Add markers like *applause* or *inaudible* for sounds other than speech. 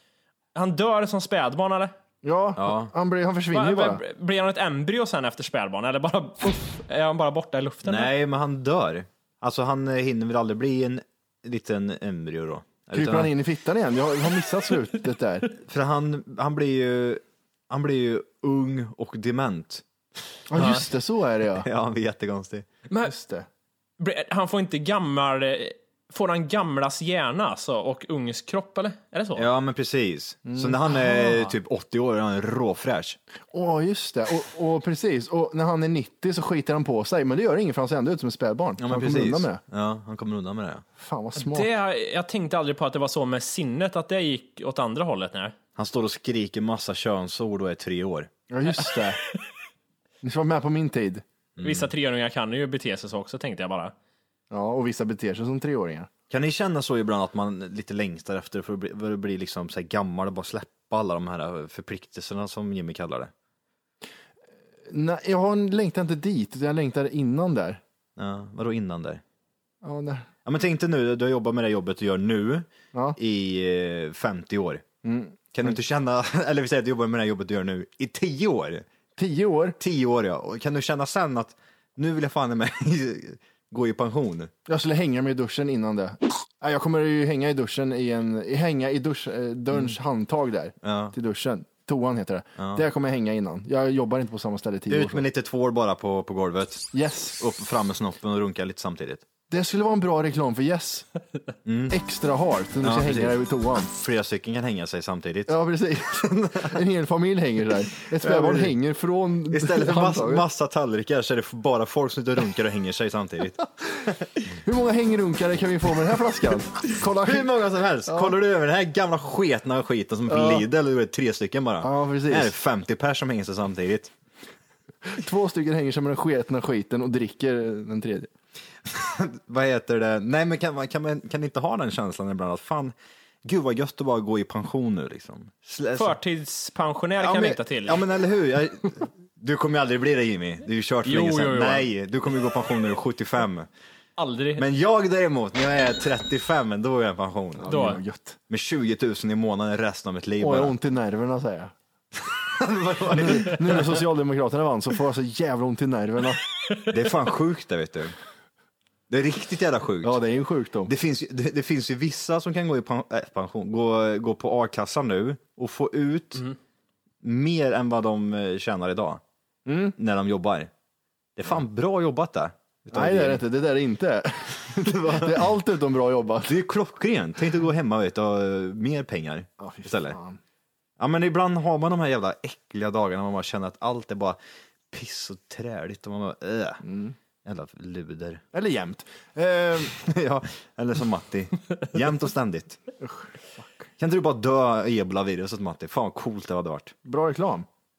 Han dör som spädbarn eller? Ja, Han, blir, han försvinner ju Va- bara. va- Blir han ett embryo sen efter spädbarn? Eller bara... *laughs* Puff, är han bara borta i luften? Nej, men han dör. Alltså han eh, hinner väl aldrig bli en liten embryo då. Kryper Utan han in i fittan igen? Jag har, jag har missat slutet där. För han, han blir ju, han blir ju ung och dement. *laughs* Ja, just det, så är det ja. Ja, han blir jättekonstig. Men Just det. Blir- Han får inte gammal eh, får han gamlas hjärna alltså, och ungs kropp, eller? Är det så? Ja, men precis. Mm. Så när han Mm. är typ 80 år är han råfräsch. Åh, just det. Och, och precis, och när han är 90 så skiter han på sig, men det gör inget för han ser ändå ut som ett spädbarn. Ja, Så men han kommer precis. undan med det. Ja, han kommer undan med det. Fan vad smart. Det, jag tänkte aldrig på att det var så med sinnet, att det gick åt andra hållet. Nej. Han står och skriker massa könsord och är tre år. Ja, just det. Ni ska vara med på min tid. Mm. Vissa treåringar kan ju bete sig så också, tänkte jag bara. Ja, och vissa beter sig som treåringar. Kan ni känna så ibland att man lite längtar efter för att bli, för att bli liksom så här gammal och bara släppa alla de här förpliktelserna som Jimmy kallar det? Nej, jag har en- längtar inte dit, utan jag längtar innan där. Ja, vadå innan där? Ja, där. Ja, men tänk dig nu, du har jobbat med det jobbet du gör nu Ja. i eh, 50 år. Mm, Kan du inte känna, *laughs* eller vi säger att du jobbar med det jobbet du gör nu i 10 år. Tio år, 10 år ja, och kan du känna sen att nu vill jag fan i mig *laughs* gå i pension? jag skulle hänga mig i duschen innan det. Nej, jag kommer ju hänga i duschen i en, i- hänga i dusch, eh, dörrens handtag där, Mm. Ja. till duschen. Toan heter det. Där kommer jag hänga innan. Jag jobbar inte på samma ställe i tio år. Ut med lite tvår bara på, på golvet, Yes. upp fram med snoppen och runka lite samtidigt. Det skulle vara en bra reklam för Yes. Extra hårt, när du ska hänga Mm. precis. där i toan. Flera stycken kan hänga sig samtidigt. Ja, precis. *laughs* En hel familj hänger där. Ett spädbarn precis. hänger från *laughs* Istället för mass, handtaget. massa tallrikar så är det bara folk som sitter och runkar och hänger sig samtidigt. Hur många hängrunkare kan vi få med den här *laughs* flaskan? Kolla. Hur många som helst. Kollar du över den här gamla sketna skiten som är från Lidl, då är det tre stycken bara. Ja, precis. Här är 50 pers som hänger sig samtidigt. Två stycken hänger sig med den sketna skiten och dricker den tredje. Vad heter det? Nej, men kan man, kan man kan inte ha den känslan ibland att fan, gud vad gött att bara gå i pension nu liksom. Slä- Förtidspensionär Ja, kan jag men- längta till. Ja, men eller hur. Jag, du kommer ju aldrig bli det Jimmy. Det är ju kört för Jo, länge sedan. jo, jo. Nej, du kommer ju gå i pension när du är 75. Aldrig. Men jag däremot, när jag är 35, då är jag i pension. Då. Ja, gött. Med 20 000 i månaden resten av mitt liv Åh, jag har bara. ont i nerverna säger jag. *laughs* *laughs* Nu när Socialdemokraterna vann så får jag så jävla ont i nerverna. Det är fan sjukt det vet du. Det är riktigt jävla sjukt. Ja, det är en sjukdom. Det finns, ju, det, det finns ju vissa som kan gå i pen, äh, pension, gå, gå på a-kassa nu och få ut Mm. mer än vad de eh, tjänar idag Mm. när de jobbar. Det är fan bra jobbat där. Utav Nej, det är det regeringen. inte. Det där är inte. Det är allt utom bra jobbat. *laughs* Det är ju klockrent. Tänk dig gå hemma vet, du, och ha eh, mer pengar fy istället. fan. Ja, men ibland har man de här jävla äckliga dagarna man bara känner att allt är bara piss och träligt och man bara äh. Mm. Jävla luder. Eller jämt. Eh, *laughs* ja, eller som Matti. Jämt och ständigt. Kan inte du bara dö ebola-viruset Matti? Fan vad coolt det hade varit. bra reklam.